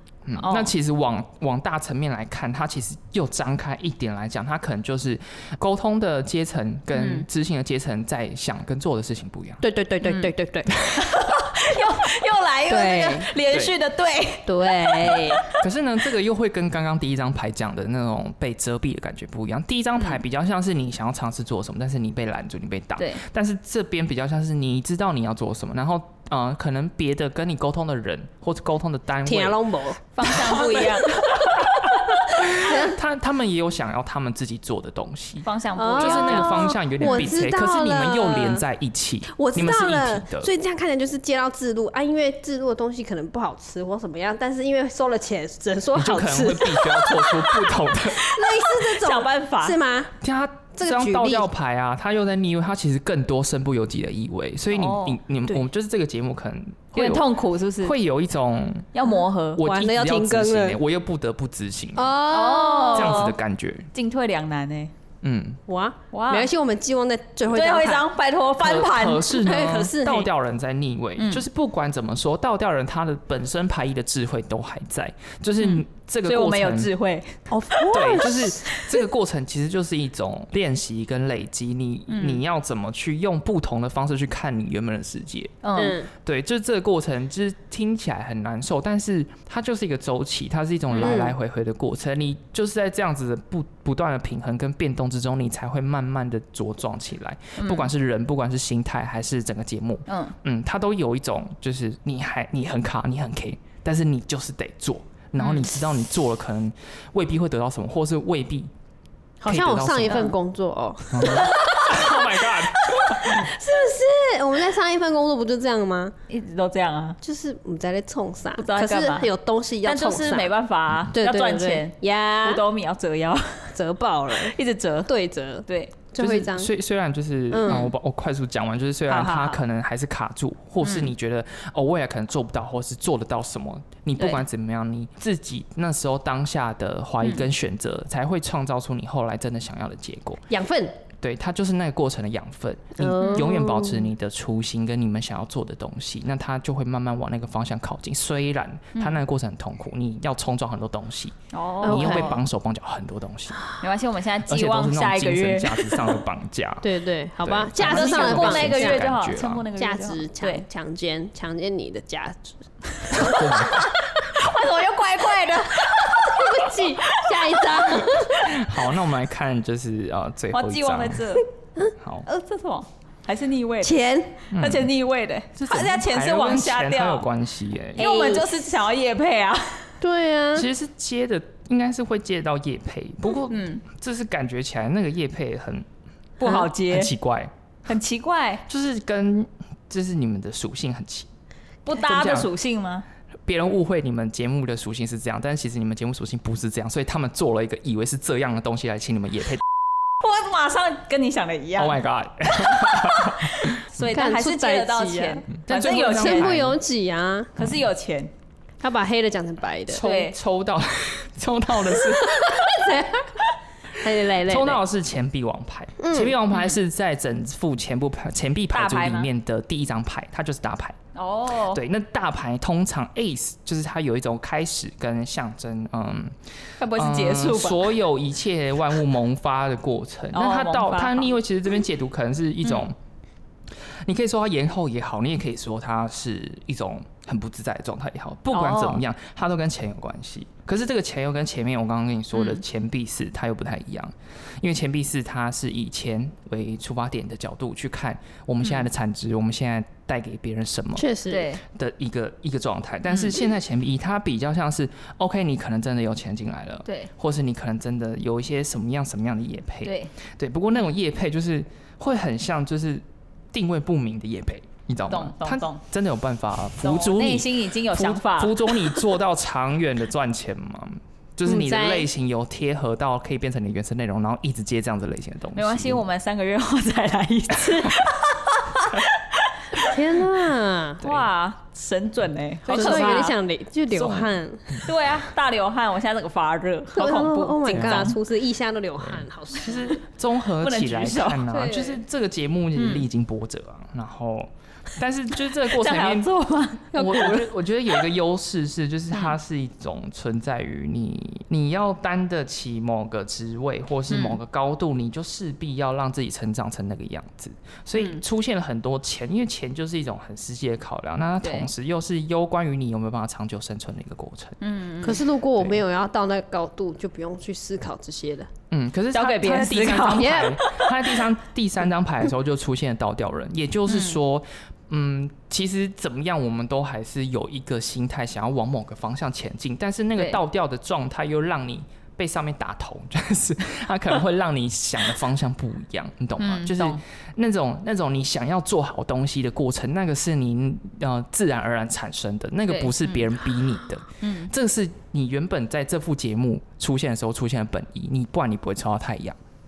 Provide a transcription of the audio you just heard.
嗯，哦那其实往往大层面来看，它其实又张开一点来讲，它可能就是沟通的阶层跟嗯知情的阶层在想跟做的事情不一样。对对对对对对对又又来一个对那个连续的对， 对，可是呢，这个又会跟刚刚第一张牌讲的那种被遮蔽的感觉不一样。第一张牌比较像是你想要尝试做什么，但是你被拦住，你被挡。嗯对但是这边比较像是你知道你要做什么，然后呃，可能别的跟你沟通的人或者沟通的单位天龙博，方向不一样，他他们也有想要他们自己做的东西，方向不哦一就是样。那个方向有点我比知切，道可是你们又了连在一起，我你知们是道一了体，的，所以这样看起来就是接到自录啊，因为自录的东西可能不好吃或什么样，但是因为收了钱，只能说你就好可能吃，会类必须要做出不同 的。似这想种办法是吗？像他这这个张举倒例吊牌啊，他又在逆位，他其实更多身不由己的意味，所以你哦你你们对我们就是这个节目可能有会点痛苦，是不是？会有一种要磨合我完一了直要要停执更行了欸我又不得不执行哦，这样子的感觉，进退两难呢。嗯。哇哇，哇没关系，我们寄望在最后一最后一张张，拜托翻可盘。 可是呢嘿，可是嘿倒吊人在逆位，嗯就是不管怎么说，倒吊人他的本身排异的智慧都还在，就是嗯这个所以我过们程，有智慧，哦，对，就是这个过程其实就是一种练习跟累积，你、嗯你要怎么去用不同的方式去看你原本的世界，嗯，嗯，对，就是这个过程，就是听起来很难受，但是它就是一个周期，它是一种来嗯来回回的过程。你就是在这样子的不不断的平衡跟变动之中，你才会慢慢的茁壮起来。嗯不管是人，不管是心态，还是整个节目，嗯嗯，它都有一种就是你还你很卡，你很 K，但是你就是得做。然后你知道你做了，可能未必会得到什么，或是未必。好像我上一 可以得到什份工作哦，么 Oh my god！是我们在上一份工作不就这样吗？一直都这样啊，就是我们在那冲啥，不知道在可干嘛是有东西要但就冲是啥，没办法啊，对要对赚钱，对呀五，斗米要折腰， 折爆了，一直折。对折，对，最后一张就是、虽虽然就是，嗯嗯，我把我快速讲完，就是虽然好好他好嗯可能还是卡住，或是你觉得、哦未来可能做不到，或是做得到什么，你不对管怎么样，你自己那时候当下的怀嗯疑跟选择，才会创造出你后来真的想要的结果。养分，对，它就是那个过程的养分，你哦永远保持你的初心跟你们想要做的东西，那它就会慢慢往那个方向靠近。虽然嗯它那个过程很痛苦，你要冲撞很多东西，哦你又 OK 被绑手绑脚很多东西，没关系，我们现在而啊寄且都是望下那一个种精神月，价值上的绑 架。对对，好吧，对价值上撑的过绑那个架月就好，感觉啊撑过那个月就价好值对强，强奸强奸你的价值。 为什么又怪怪的？对不起，下一张。好，那我们来看，就是呃，最我后一寄望张在。这，好，呃，这是什么？还是逆位的，钱，而且逆位的，它现在钱是往下还有掉，关系耶、因为我们就是想要夜配啊。对啊，其实是接的，应该是会接到叶配，不过嗯，这是感觉起来那个叶配很不好接很，奇怪，很奇怪，就是跟就是你们的属性很奇，不怎搭么的讲属性吗？别人误会你们节目的属性是这样，但其实你们节目属性不是这样，所以他们做了一个以为是这样的东西来请你们 叶配。我马上跟你想的一样 Oh，my god！所以看但还是借得到钱，反正有但最后一钱身张，不由己啊。可是有钱， 他把黑的讲成白 的，抽对抽到抽到的是累累累，抽到的是钱币王牌，嗯钱币王牌是在整副钱部牌钱币牌组大牌里吗面的第一张牌，它就是大牌。哦，对，那大牌通常 ace 就是它有一种开始跟象征，嗯，该不会是结束嗯吧？所有一切万物萌发的过程。哦那它到萌发它好嗯逆位，其实这边解读可能是一种，你可以说它延后也好，你也可以说它是一种很不自在的状态也好，不管怎么哦样，它都跟钱有关系。可是这个钱又跟前面我刚刚跟你说的嗯钱币四它又不太一样，因为钱币四它是以钱为出发点的角度去看我们现在的产嗯值，我们现在带给别人什么。确实，对，的一个一个状态，但嗯是现在钱币一它比较像是、OK，你可能真的有钱进来了，对，或是你可能真的有一些什么样什么样的业配，对，对不过那种业配就是会很像就是定位不明的业配，你懂吗？懂懂他懂真的有办法懂辅助内你，心已经有辅想法辅助你做到长远的赚钱 吗？就是你的嗯在类型有贴合到可以变成你的原生内容，然后一直接这样子类型的东西。没关系，我们三个月后再来一次。天哪，对哇，神准哎、 好我可突然怕！有点想流，就流汗，对啊，大流汗，我现在这个发热，好恐怖 Oh my 紧张 god，厨师一下都流汗， 好舒服。综合起来看不啊，能举手就是这个节目也嗯历经波折啊，然后，但是就是这个过 这程样还里要嗯面，做吗？我我觉得我觉得有一个优势是，就是它是一种存在于你你要担得起某个职位或是嗯某个高度，你就势必要让自己成长成那个样子，所以嗯出现了很多钱，因为钱就是一种很实际的考量，那它对同时又是攸关于你有没有办法长久生存的一个过程。嗯可是如果我没有要到那个高度，就不用去思考这些了。嗯，可是交他给别人他在第思三考张牌， 他在第三第三张牌的时候就出现了倒吊人，也就是说，嗯，其实怎么样，我们都还是有一个心态想要往某个方向前进，但是那个对倒吊的状态又让你。被上面打头， 就是他可能会让你想的方向不一样，你懂吗？嗯就是懂那种那种你想要做好东西的过程，那个是你呃自然而然产生的，那个对不是别人逼你的。嗯，这是你原本在这副节目出现的时候出现的本意，你不然你不会抽到太阳。